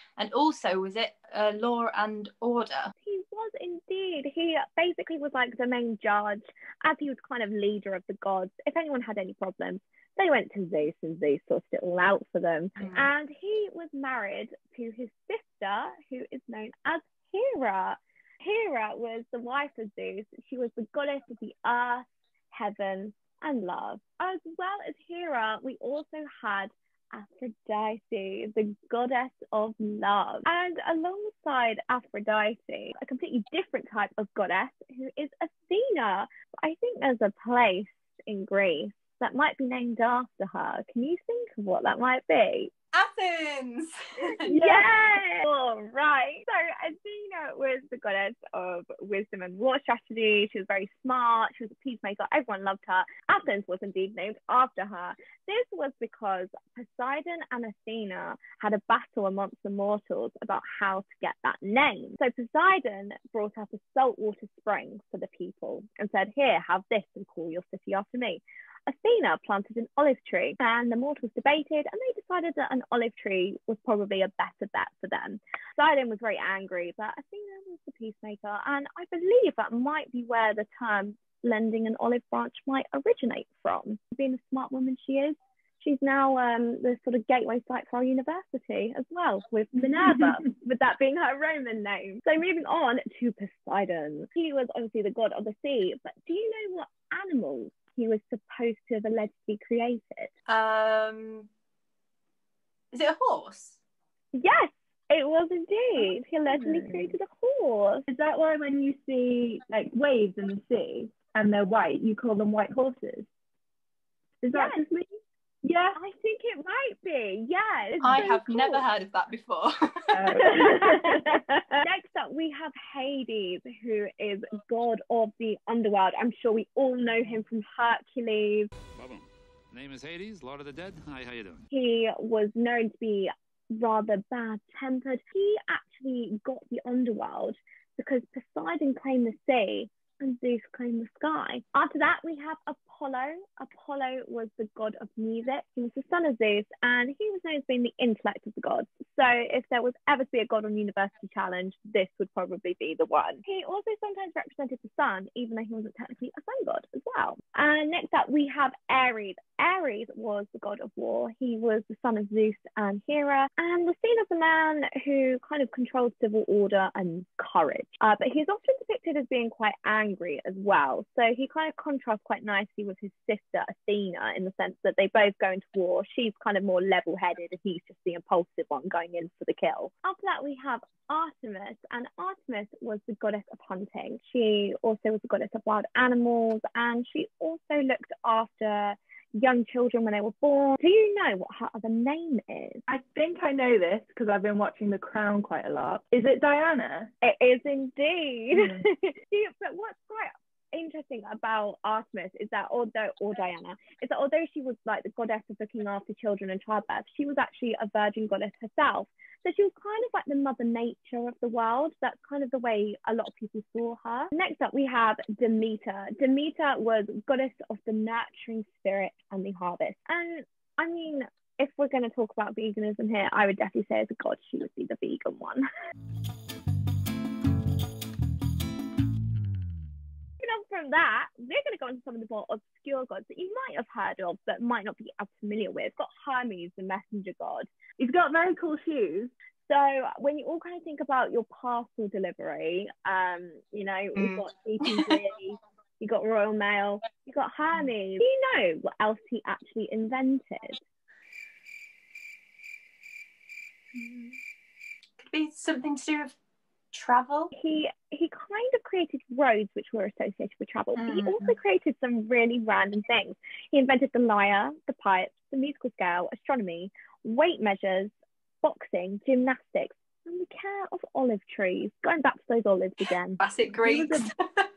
And also, was it uh, law and order? He was indeed. He basically was like the main judge, as he was kind of leader of the gods. If anyone had any problems, they went to Zeus and Zeus sorted it all out for them. Mm. And he was married to his sister, who is known as Hera. Hera was the wife of Zeus. She was the goddess of the earth, heaven, and love. As well as Hera, we also had Aphrodite, the goddess of love. And alongside Aphrodite, a completely different type of goddess who is Athena. I think there's a place in Greece that might be named after her. Can you think of what that might be? Athens. Yay! All right. So Athena was the goddess of wisdom and war strategy. She was very smart. She was a peacemaker. Everyone loved her. Athens was indeed named after her. This was because Poseidon and Athena had a battle amongst the mortals about how to get that name. So Poseidon brought up a saltwater spring for the people and said, Here, have this and call your city after me. Athena planted an olive tree, and the mortals debated, and they decided that an olive tree was probably a better bet for them. Poseidon was very angry, but Athena was the peacemaker, and I believe that might be where the term lending an olive branch might originate from. Being a smart woman she is, she's now um, the sort of gateway site for our university as well, with Minerva, with that being her Roman name. So moving on to Poseidon. He was obviously the god of the sea, but do you know what animals he was supposed to have allegedly created? Um, is it a horse? Yes, it was indeed. He allegedly created a horse. Is that why when you see like waves in the sea and they're white, you call them white horses? Is that Yes. just me? Yeah. I think it might be. Yeah. I have cool. never heard of that before. Next up, we have Hades, who is god of the underworld. I'm sure we all know him from Hercules. Name is Hades, Lord of the Dead. Hi, how you doing? He was known to be rather bad tempered. He actually got the underworld because Poseidon claimed the sea and Zeus claimed the sky. After that, we have Apollo. Apollo was the god of music. He was the son of Zeus and he was known as being the intellect of the gods. So if there was ever to be a god on University Challenge, this would probably be the one. He also sometimes represented the sun, even though he wasn't technically a sun god as well. And next up, we have Ares. Ares was the god of war. He was the son of Zeus and Hera, and was seen as a man who kind of controlled civil order and courage. Uh, but he's often depicted as being quite angry as well. So he kind of contrasts quite nicely with his sister Athena in the sense that they both go into war. She's kind of more level headed, and he's just the impulsive one going in for the kill. After that, we have Artemis, and Artemis was the goddess of hunting. She also was the goddess of wild animals, and she also looked after young children when they were born. Do you know what her other name is? I think I know this because I've been watching The Crown quite a lot. Is it Diana? It is indeed. Mm. But what's quite interesting about Artemis is that although or Diana is that although she was like the goddess of looking after children and childbirth, she was actually a virgin goddess herself. So she was kind of like the mother nature of the world. That's kind of the way a lot of people saw her. Next up, we have Demeter. Demeter was goddess of the nurturing spirit and the harvest. And I mean, if we're going to talk about veganism here, I would definitely say as a god, she would be the vegan one. From that, we're going to go into some of the more obscure gods that you might have heard of, but might not be as familiar with. We've got Hermes, the messenger god. He's got very cool shoes. So when you all kind of think about your parcel delivery, um, you know, we've Mm. got CPG, you got Royal Mail, you got Hermes. Do you know what else he actually invented? Could be something to do with travel. He he kind of created roads which were associated with travel. But he mm. also created some really random things. He invented the lyre, the pipes, the musical scale, astronomy, weight measures, boxing, gymnastics, and the care of olive trees. Going back to those olives again. Classic Greeks.